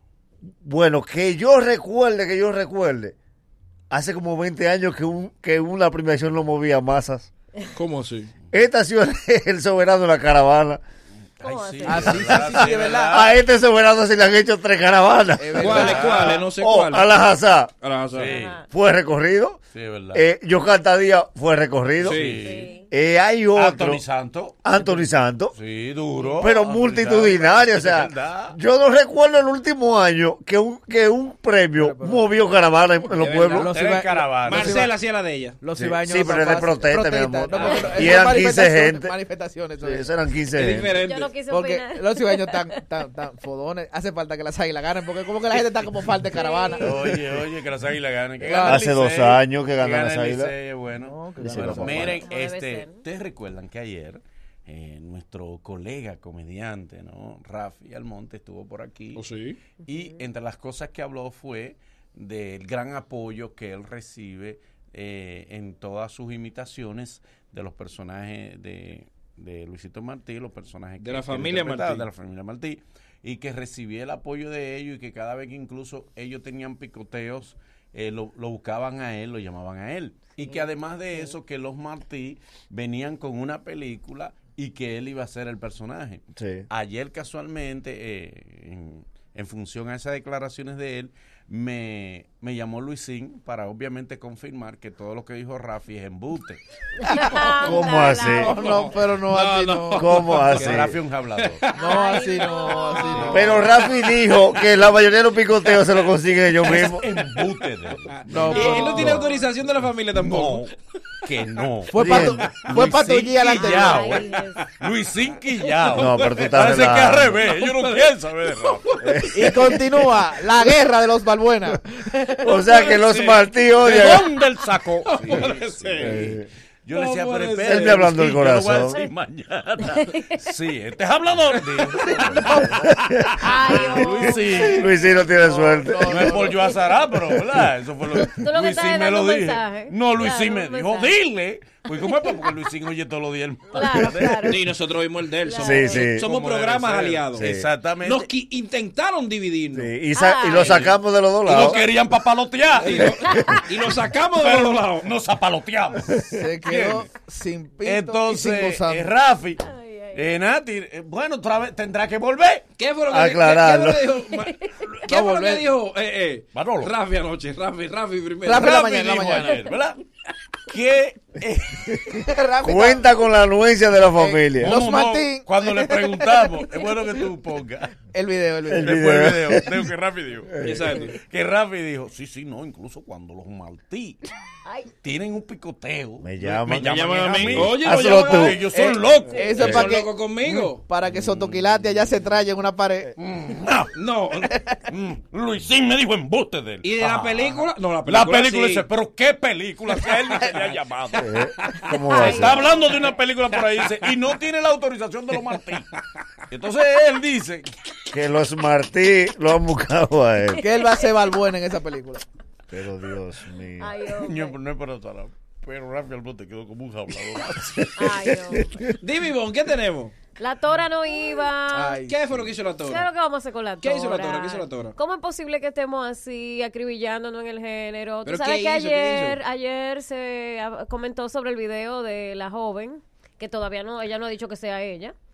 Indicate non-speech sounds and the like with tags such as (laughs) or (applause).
bueno, que yo recuerde, que yo recuerde, hace como 20 años que, un, que una premiación no movía masas. ¿Cómo así? Esta ciudad (laughs) es el soberano de la caravana. ¿Cómo así? Ah, sí, sí, sí, sí, de verdad. A este soberano se le han hecho tres caravanas. Eh, Es verdad. ¿Cuáles, cuáles? No sé Oh, cuáles. Alhazá Ah, o sea, Sí. Ajá. fue recorrido. Sí, es verdad. Eh, Yocasta Díaz fue recorrido. Sí. Sí. Eh, hay otro. Anthony Santo. Anthony Santos. Sí, duro. Pero Anthony multitudinario, o Santos, (laughs) sea, es verdad. yo no recuerdo el último año que un, que un premio movió caravana en, en los Es pueblos. verdad, Los era iba- en caravana. Marcela hacía la de ella. (laughs) Los Sí. cibaños Sí, no pero son es de fáciles. protesta, mi amor. Ah. no, porque Y son eran 15 manifestaciones, gente. Manifestaciones. Sí, eso es. eso eran 15 Es gente. diferente. Yo no quise Porque opinar. (laughs) los cibaños están tan, tan fodones. Hace falta que las águilas ganen. Porque como que la gente está como falta de caravana. Oye, oye, que las águilas ganan. Que Claro. gane el Hace dos Licey, años que ganan gane las el Águilas. Licey, bueno. que Bueno, gane las miren, Águilas. Como debe este, ser. ustedes recuerdan que ayer eh, nuestro colega comediante, ¿no? Rafi Almonte estuvo por aquí. sí? Y entre las cosas que habló fue del gran apoyo que él recibe eh, en todas sus imitaciones de los personajes de, de Luisito Martí, los personajes De que- la que él familia interpretaba, Martí. de la familia Martí, y que recibía el apoyo de ellos y que cada vez que incluso ellos tenían picoteos, eh, lo, lo buscaban a él, lo llamaban a él. Y que además de eso, que los Martí venían con una película y que él iba a ser el personaje. Sí. Ayer casualmente, eh, en, en función a esas declaraciones de él, me, me llamó Luisín para obviamente confirmar que todo lo que dijo Rafi es embute. (laughs) (laughs) ¿Cómo Anda, así? la No, otra. no, pero no, así no. (laughs) ¿Cómo Porque así? Rafi es un hablador. No, Ay, así no, no. así no. Pero Rafi dijo que la mayoría de los picoteos se los consiguen ellos mismos. Embute de él. No, Y él pero- no tiene autorización de la familia tampoco. No, que no. Fue Bien. para fue pa tu guía la anterior. Quillao, Ay, eh. Dios. Luisín Quillao. No, pero tú estás Parece que al relajando. revés. Ellos no quieren saber de Rafi. Y continúa la guerra de los Balbuena. O sea que los Martí ¿De odian. dónde él sacó? puede ser. Yo le decía, No pero puede espérate, ser. Él me hablando del Luisín, yo lo voy a corazón. decir mañana. Sí, este es hablador. Ay, Dios. Luis, sí. Luisino tiene suerte. No es por yo azará, pero ¿verdad? Eso fue lo lo que Luisín estás me dando lo un dije. mensaje. No, Luisín Claro, me un dijo, mensaje. dile. Pues, ¿cómo es? Porque Luisín oye todos los días el Claro, claro. Y nosotros vimos el de él. Somos, Sí, sí. somos Como debe programas ser. aliados. Sí. Exactamente. Nos qui- intentaron dividirnos. Sí, y, sa- y lo Ay. sacamos de los dos Y no lados. querían papalotear. Y, lo, y lo sacamos de los Pero lados. nos apaloteamos. Se quedó sin pito y sin Entonces, gozando. eh, Rafi, ay, Eh, Nati, eh, bueno, otra vez tendrá que volver. ¿Qué fue lo que, qué- Aclararlo. qué fue lo que dijo, (laughs) Ma- ¿qué No, fue lo que volver. dijo eh, eh, Manolo. Rafi anoche? Rafi, Rafi primero. Rafi la Rápido mañana, la dijo mañana. ayer, ¿verdad? Que eh, Rafi, Cuenta con la anuencia de la familia. Los como Martín. Cuando le preguntamos, es bueno que tú pongas. El video, el video. Después el video, digo que Rafi (laughs) dijo. Exacto. Que Rafi dijo, sí, sí, no, incluso cuando los Martí Ay, tienen un picoteo. Me llaman. me llaman a mí. Oye, lo Hazlo llaman a tú. él. Ellos son Eso locos. Eh, es para son locos que, Mm. conmigo? para que Sotoquilate allá se traye en una pared. Mm. No. No. Mm, Luisín me dijo embuste de él. Ah. ¿Y de la película? No, la La película. película sí. dice, pero qué película si a él ni se le (laughs) ha llamado. Eh, ¿Cómo va a Está ser? hablando de una película por ahí dice, y no tiene la autorización de (laughs) los Martí. Entonces él dice, Que los Martí lo han buscado a él. Que él va a ser Balbuena en esa película. Pero Dios mío. ay, (laughs) "Ño, hombre. pero no es para estar Pero Rafi Albote quedó como un hablador. (laughs) Ay, hombre. Dime, Ivonne, ¿qué tenemos? La tora no iba. Ay. ¿Qué fue lo que hizo la ¿Qué es lo tora? que vamos a hacer con la tora? ¿Qué hizo la tora? ¿Qué hizo la tora? ¿Cómo es posible que estemos así acribillándonos en el género? ¿Pero Tú sabes qué que hizo? ¿Qué ayer, hizo? ayer se ah, comentó sobre el video de la joven, que todavía no, ella no ha dicho que sea ella.